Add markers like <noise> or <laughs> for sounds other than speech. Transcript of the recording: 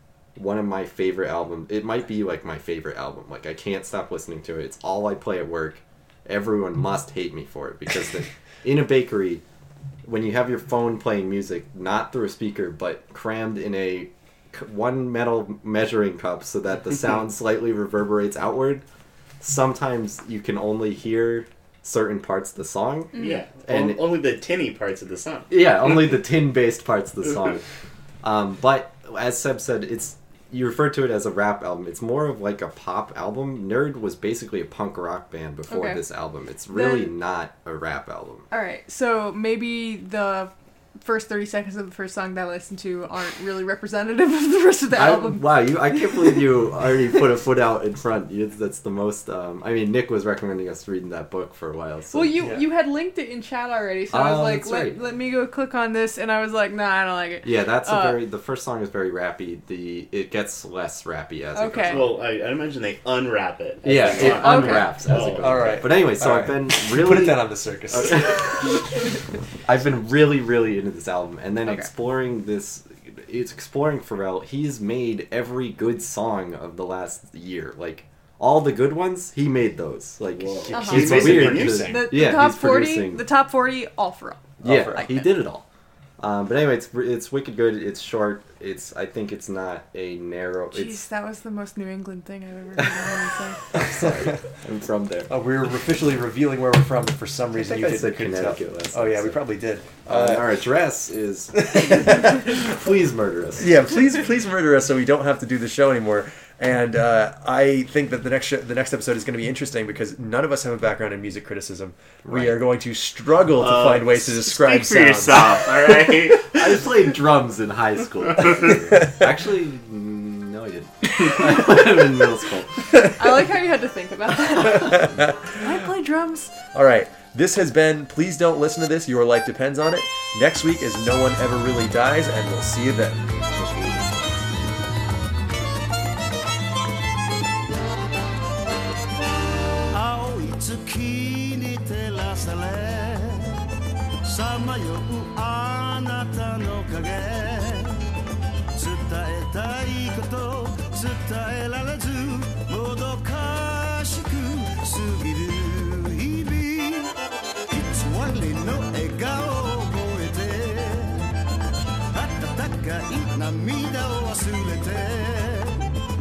one of my favorite albums. It might be like my favorite album. Like I can't stop listening to it. It's all I play at work. Everyone must hate me for it because the, in a bakery, when you have your phone playing music, not through a speaker, but crammed in a c- one metal measuring cup so that <laughs> the sound slightly reverberates outward. Sometimes you can only hear certain parts of the song. Mm-hmm. Yeah, And- on- only the tinny parts of the song. Yeah, only the tin-based parts of the <laughs> song. Um, but as Seb said, it's you refer to it as a rap album. It's more of like a pop album. Nerd was basically a punk rock band before Okay. this album. It's really Then- not a rap album. All right, so maybe the first 30 seconds of the first song that I listened to aren't really representative of the rest of <laughs> the I, album. wow, you! I can't believe you already put a foot out in front. You, that's the most. Um, I mean, Nick was recommending us reading that book for a while. So Well, you Yeah. you had linked it in chat already, so I was Oh, like, that's let, right. let me go click on this, and I was like, nah, I don't like it. yeah, that's uh, a very. The first song is very rappy. The it gets less rappy as it goes Okay. Well, I, I imagine they unwrap it. as Yeah, they it walk. un- unwraps as it Oh. goes. All right. But anyway, so All I've right. <laughs> been really Put it down on the circus. <laughs> I've been really, really into this album, and then Okay. exploring this. It's exploring Pharrell. He's made every good song of the last year. Like all the good ones, he made those. Like Whoa. Uh-huh. it's He's basically weird. to- producing. The, the yeah, top he's 40, producing. the top 40, all for all. yeah, Like he that. did it all. Um, but anyway, it's it's wicked good. It's short. It's I think it's not a narrow. Jeez, that was the most New England thing I've ever heard. It's I'm sorry, I'm from there. Oh, we're officially revealing where we're from, but for some reason think you I didn't. said couldn't Connecticut last tell. Oh yeah, we episode. probably did. Uh, Uh, our address <laughs> is. please murder us. yeah, please, please murder us so we don't have to do the show anymore. And uh, I think that the next show, the next episode is going to be interesting because none of us have a background in music criticism. We Right. Uh, are going to struggle to find ways to describe Speak for sounds. yourself, all right? <laughs> I played drums in high <laughs> school. Actually, mm, no, I didn't. <laughs> I am in middle school. I like how you had to think about that. <laughs> I play drums. All right. This has been Please Don't Listen to This, Your Life Depends on It. Next week is No One Ever Really Dies, and we'll see you then. 青い月に照らされさまようあなたの影伝えたいこと伝えられずもどかしく過ぎる日々偽りの笑顔を覚えて温かい涙を忘れて